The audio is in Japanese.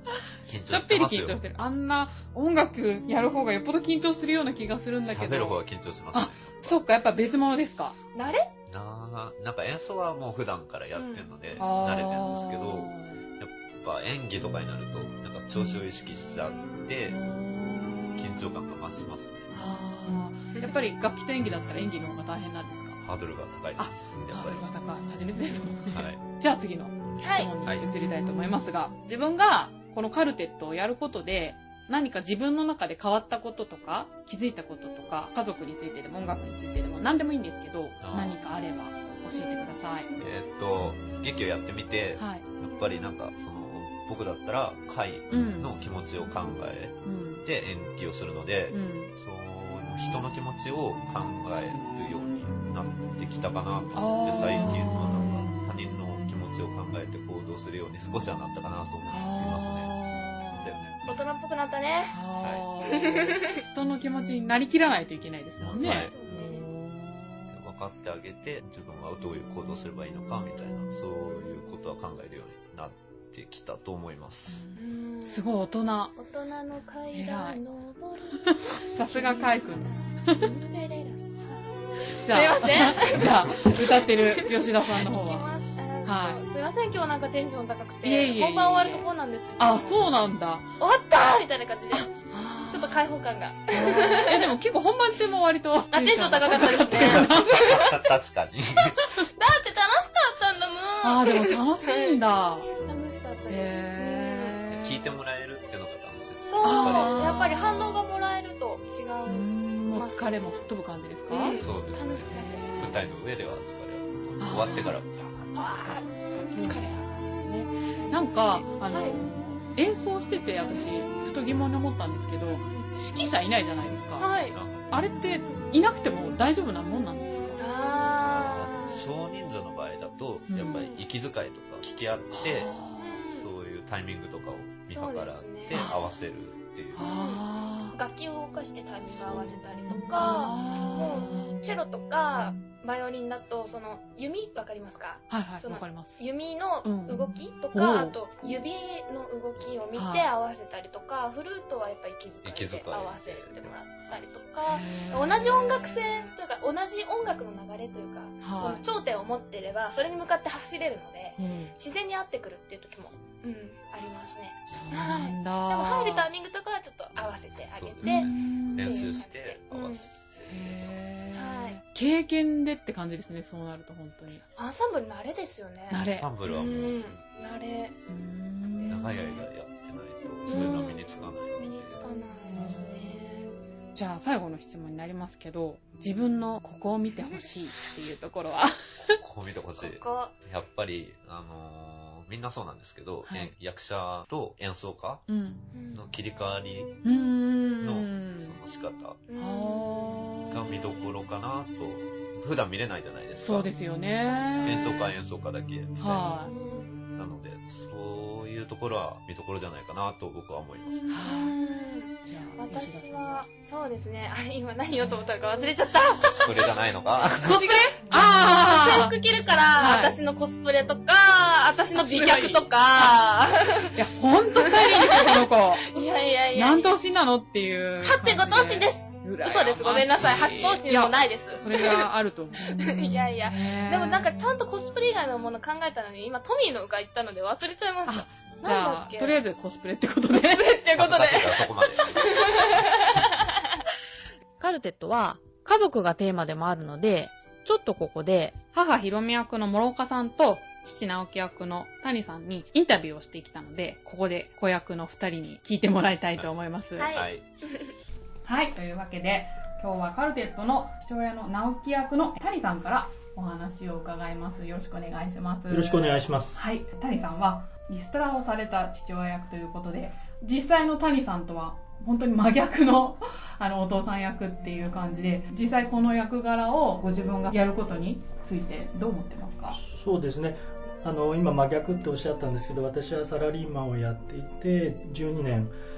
緊ちょっぴり張してますよ。緊張してる。あんな音楽やる方がよっぽど緊張するような気がするんだけど。喋る方が緊張しますね。そっか、やっぱ別物ですか？慣れ？ななんか演奏はもう普段からやってるので、慣れてるんですけど、やっぱ演技とかになると、なんか調子を意識しちゃって、緊張感が増しますね。あーやっぱり楽器と演技だったら演技の方が大変なんですか？ハードルが高いです。やハーっぱり。ドルが高い。初めてですもんね。はい。じゃあ次のはい。質問に移りたいと思いますが、自分がこのカルテットをやることで、何か自分の中で変わったこととか、気づいたこととか、家族についてでも音楽についてでも何でもいいんですけど、何かあれば教えてください。えーっと、劇をやってみて、やはい。っぱりなんか、その、僕だったら、会うん。の気持ちを考えうん。て演技をするので、うん。その人の気持ちを考えるようになってきたかなと思って、最近は人の気持ちを考えて行動するように少しはなったかなと思いますね。だよね。大人っぽくなったね。あー人の気持ちになりきらないといけないですもんね。はいうん分かってあげて、自分はどういう行動すればいいのかみたいな、そういうことは考えるようになってきたと思います。うんすごい大人。大人の階段登る。さすがカイ君。すいませんじゃあ、歌ってる吉田さんの方は。はいすいません、今日なんかテンション高くて。いえいえいえ本番終わるとこなんです。あ、そうなんだ。終わったーみたいな感じで。ちょっと開放感が。え、でも結構本番中も割と。あ、テンション高かったですね。確かに。だって楽しかったんだもん。あー、でも楽しいんだ。楽しかったです。聞いてもらえるっていうのが楽しいですそうあやっぱり反応がもらえると違うもう疲れも吹っ飛ぶ感じですか、うんそうですね舞台の上では疲れ終わってからあ疲れねなんか、あの、はい演奏してて私、ふと疑問に思った。んですけど、指揮者いないじゃないですか。はいあれって、いなくても大丈夫なもんなんですか少人数の場合だとやっぱり息遣いとか聞き合ってそういうタイミングとかを見計らって合わせるっていうあー楽器を動かしてタイミング合わせた。りとかもうチェロとかバイオリンだとその弓わかりますか？はいはい、そのわかります。弓の動きとうんか、おうあと指の動きを見てはい。合わせたりとか、フルートはやっぱり息息遣いで合わせてもらったりとか、同じ音楽性というか同じ音楽の流れというか、はい。その頂点を持ってればそれに向かって走れるのでうん。自然に合ってくるっていう時も、うん、ありますね。そうなんだ。でも入るタイミングとかはちょっと合わせてあげてそううん練習して合わせへーはい。経験でって感じですね、そうなると本当に。アンサンブル慣れですよね。慣れ。サンブルはもう。うん慣れ。うん。長い間やってないとそれが身につかない身につかないですね。じゃあ最後の質問になりますけど、自分のここを見てほしいっていうところは？ここ見てほしい。こやっぱりあのーみんなそうなんですけど、はい。え役者と演奏家の切り替わり。のその仕方が見どころかなと。普段見れないじゃないですか。そうですよね。演奏家は演奏家だけみたいな、はうんなのでそういうところは見どころじゃないかなと僕は思います、うんじゃあ、私はは。そうですね。あれ今何言おうと思ったのか忘れちゃった。コスプレじゃないのか。コスプレ？あ制服着るから、はい私のコスプレとか、私の美脚とか、いや、ほんとスタイルいいですよ、この子。いやいやいや。何頭身なの？っていう。8.5頭身です。嘘です。ごめんなさい。8頭身もないです。それがあると思う。いやいやねでもなんかちゃんとコスプレ以外のもの考えたのに、今トミーのが言ったので忘れちゃいました。じゃあ、とりあえずコスプレってことで。ってことで。恥ずかしいからそこまでカルテットは家族がテーマでもあるので、ちょっとここで、母ひろみ役の諸岡さんと、父直樹役の谷さんにインタビューをしてきたので、ここで子役の二人に聞いてもらいたいと思います。はいはいはい、というわけで、今日はカルテットの父親の直樹役の谷さんからお話を伺います。よろしくお願いします。よろしくお願いします。はい、谷さんはリストラをされた父親役ということで、実際の谷さんとは本当に真逆の あのお父さん役っていう感じで、実際この役柄をご自分がやることについてどう思ってますか？そうですね。あの今真逆っておっしゃったんですけど、私はサラリーマンをやっていて12年。